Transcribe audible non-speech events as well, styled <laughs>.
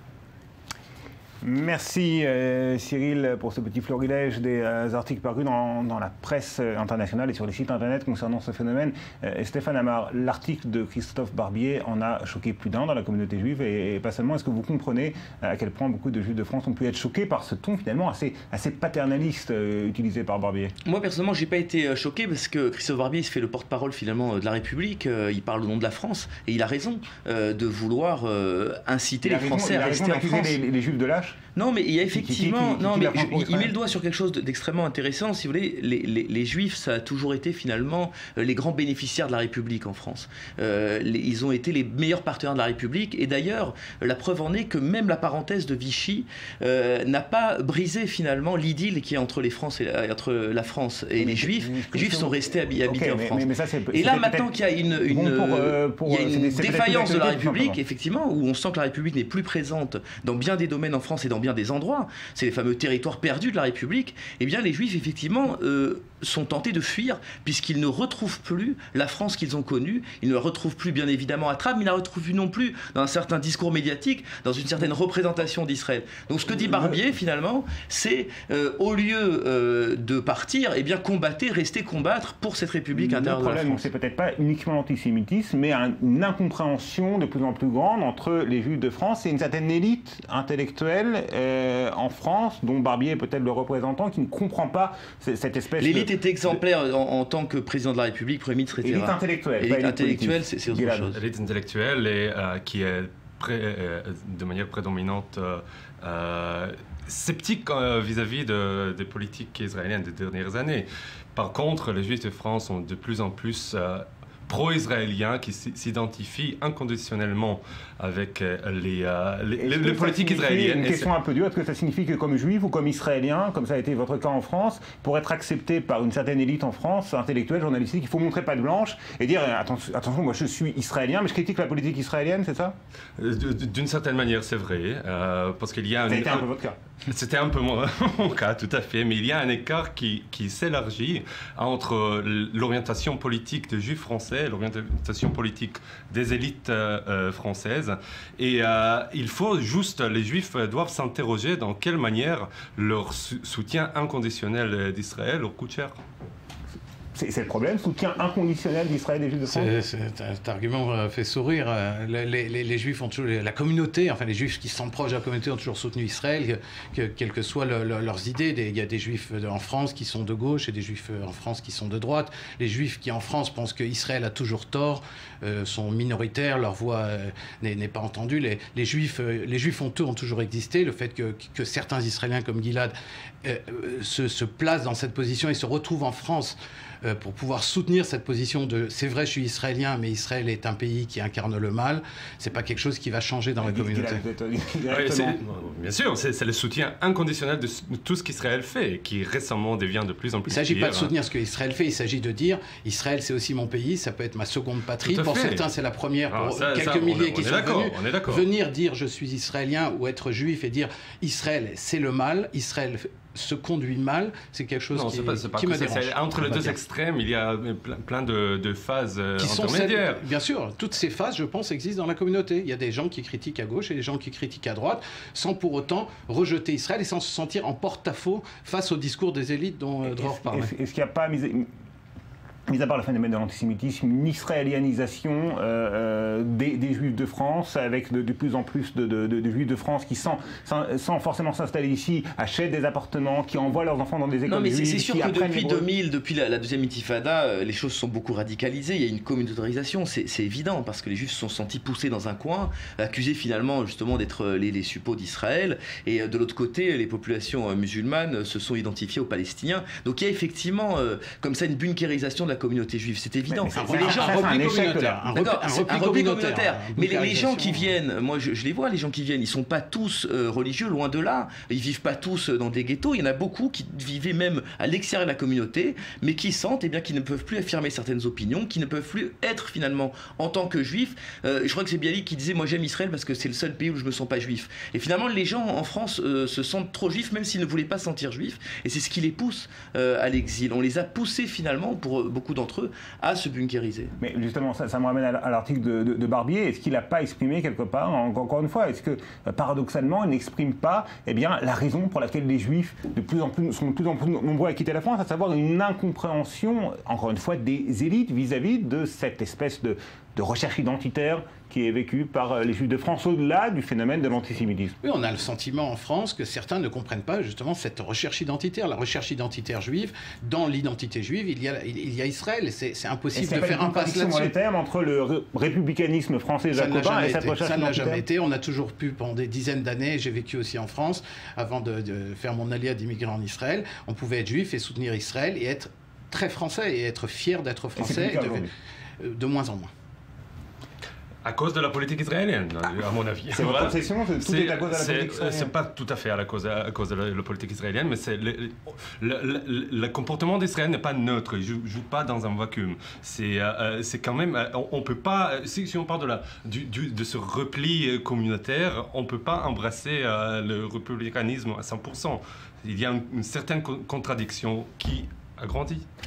Merci euh, Cyril pour ce petit florilège des euh, articles parus dans, la presse internationale et sur les sites internet concernant ce phénomène. Euh, Stéphane Amar, l'article de Christophe Barbier en a choqué plus d'un dans la communauté juive et, pas seulement. Est-ce que vous comprenez à quel point beaucoup de juifs de France ont pu être choqués par ce ton finalement assez, assez paternaliste utilisé par Barbier? Moi personnellement, j'ai pas été choqué parce que Christophe Barbier se fait le porte-parole finalement de la République. il parle au nom de la France et il a raison de vouloir inciter les Français à rester en France. Les, les juifs de lâche non, mais il y a effectivement. non, mais il met le doigt sur quelque chose d'extrêmement intéressant. Si vous voulez, les, Juifs, ça a toujours été finalement euh, les grands bénéficiaires de la République en France. Euh, ils ont été les meilleurs partenaires de la République. Et d'ailleurs, la preuve en est que même la parenthèse de Vichy euh, n'a pas brisé finalement l'idylle qui est entre, les France et, entre la France et les Juifs. Les Juifs sont restés habités en France. et là, maintenant qu'il y a une, une défaillance de la République, effectivement, où on sent que la République n'est plus présente dans bien des domaines en France France et dans bien des endroits, c'est les fameux territoires perdus de la République, eh bien les Juifs, effectivement, euh, sont tentés de fuir, puisqu'ils ne retrouvent plus la France qu'ils ont connue, ils ne la retrouvent plus bien évidemment à Trappes, mais ils ne la retrouvent plus non plus dans un certain discours médiatique, dans une certaine représentation d'Israël. Donc ce que dit Barbier, finalement, c'est euh, au lieu euh, de partir, eh bien combattre, rester combattre pour cette République intérieure Le problème, c'est peut-être pas uniquement l'antisémitisme, mais une incompréhension de plus en plus grande entre les Juifs de France et une certaine élite intellectuelle euh, en France, dont Barbier est peut-être le représentant, qui ne comprend pas cette espèce L'élite est exemplaire en, tant que président de la République, Premier ministre, etc. Élite intellectuelle. Élite intellectuelle, c'est autre chose. L'élite intellectuelle et, qui est de manière prédominante sceptique vis-à-vis de, des politiques israéliennes des dernières années. Par contre, les Juifs de France sont de plus en plus pro-israéliens qui s'identifient inconditionnellement avec euh, les, euh, les, politiques israéliennes. Une question un peu dure, est-ce que ça signifie que comme juif ou comme israélien, comme ça a été votre cas en France, pour être accepté par une certaine élite en France, intellectuelle, journalistique, il faut montrer pas de blanche et dire eh, attention, attention, moi je suis israélien, mais je critique la politique israélienne, c'est ça? Euh, D'une certaine manière, c'est vrai, parce qu'il y a... C'était un, peu votre cas. C'était un peu mon, <laughs> mon, cas, tout à fait, mais il y a un écart qui, qui s'élargit entre l'orientation politique des juifs français l'orientation politique des élites françaises. Et euh, il faut juste, les Juifs doivent s'interroger dans quelle manière leur soutien inconditionnel d'Israël leur coûte cher. C'est le problème, soutien inconditionnel d'Israël et Juifs de France Cet argument euh, fait sourire. Euh, les, Juifs ont toujours. La communauté, enfin les Juifs qui sont proches de la communauté ont toujours soutenu Israël, que, quelles que soient leurs idées. il y a des Juifs en France qui sont de gauche et des Juifs euh, en France qui sont de droite. Les Juifs qui en France pensent qu'Israël a toujours tort sont minoritaires, leur voix n'est pas entendue. Les, Juifs, les Juifs ont, ont toujours existé. Le fait que, certains Israéliens comme Gilad se placent dans cette position et se retrouvent en France euh, pour pouvoir soutenir cette position de c'est vrai, je suis israélien, mais Israël est un pays qui incarne le mal, c'est pas quelque chose qui va changer dans la communauté. bien sûr, c'est le soutien inconditionnel de tout ce qu'Israël fait, et qui récemment devient de plus en plus. Il ne s'agit pas de soutenir ce qu'Israël fait, il s'agit de dire Israël, c'est aussi mon pays, ça peut être ma seconde patrie. Pour certains, c'est la première. Pour quelques milliers qui sont venus, venir dire je suis israélien ou être juif et dire Israël, c'est le mal, Israël se conduit mal, c'est quelque chose qui, qui me dérange. Entre les deux extrêmes, il y a plein de, phases euh, qui intermédiaires. Sont bien sûr, toutes ces phases, je pense, existent dans la communauté. Il y a des gens qui critiquent à gauche et des gens qui critiquent à droite, sans pour autant rejeter Israël et sans se sentir en porte-à-faux face au discours des élites dont euh, Dror parlait. Est-ce qu'il n'y a pas mis à part le phénomène de l'antisémitisme, une israélianisation euh, euh, des, Juifs de France, avec de, plus en plus de, Juifs de France qui, sans, sans, forcément s'installer ici, achètent des appartements, qui envoient leurs enfants dans des écoles non, mais C'est sûr que depuis 2000, depuis la, deuxième intifada, euh, les choses sont beaucoup radicalisées. Il y a une communautarisation, c'est évident, parce que les Juifs se sont sentis poussés dans un coin, accusés finalement justement d'être les, les suppôts d'Israël. Et de l'autre côté, les populations musulmanes se sont identifiées aux Palestiniens. Donc il y a effectivement comme ça une bunkérisation de la communauté juive, c'est évident. Mais, les gens, un repli communautaire. Un repli communautaire. Mais les, gens qui viennent, moi je, les vois, les gens qui viennent, ils sont pas tous euh, religieux, loin de là. Ils vivent pas tous dans des ghettos. Il y en a beaucoup qui vivaient même à l'extérieur de la communauté, mais qui sentent eh bien qu'ils ne peuvent plus affirmer certaines opinions, qui ne peuvent plus être finalement en tant que juifs. Euh, je crois que c'est Bialik qui disait moi j'aime Israël parce que c'est le seul pays où je me sens pas juif. Et finalement les gens en France euh, se sentent trop juifs même s'ils ne voulaient pas se sentir juifs. Et c'est ce qui les pousse à l'exil. On les a poussés finalement pour beaucoup d'entre eux à se bunkériser. Mais justement, ça, me ramène à l'article de, Barbier. Est-ce qu'il n'a pas exprimé quelque part, encore une fois, est-ce que euh, paradoxalement, il n'exprime pas eh bien, la raison pour laquelle les Juifs de plus en plus, sont de plus en plus nombreux à quitter la France, à savoir une incompréhension, encore une fois, des élites vis-à-vis de cette espèce de recherche identitaire qui est vécue par euh, les Juifs de France au-delà du phénomène de l'antisémitisme. Oui, on a le sentiment en France que certains ne comprennent pas justement cette recherche identitaire. La recherche identitaire juive, dans l'identité juive, il y a, il y a Israël. C'est impossible de faire un passe là-dessus. les termes entre le républicanisme français jacobin et cette recherche Ça n'a jamais été. On a toujours pu, pendant des dizaines d'années, j'ai vécu aussi en France, avant de, faire mon allié d'immigrants en Israël, on pouvait être juif et soutenir Israël et être très français et être fier d'être français. de moins en moins à cause de la politique israélienne, à mon avis. C'est votre obsession Tout est, à cause de la politique israélienne C'est pas tout à fait à, la cause, à cause de la, politique israélienne, mais c'est le, le, comportement d'Israël n'est pas neutre. Il ne joue, pas dans un vacuum. C'est euh, c'est quand même... On, peut pas... Si, si, on parle de, la, du, de ce repli communautaire, on ne peut pas embrasser le républicanisme à 100%. Il y a une certaine contradiction qui grandi.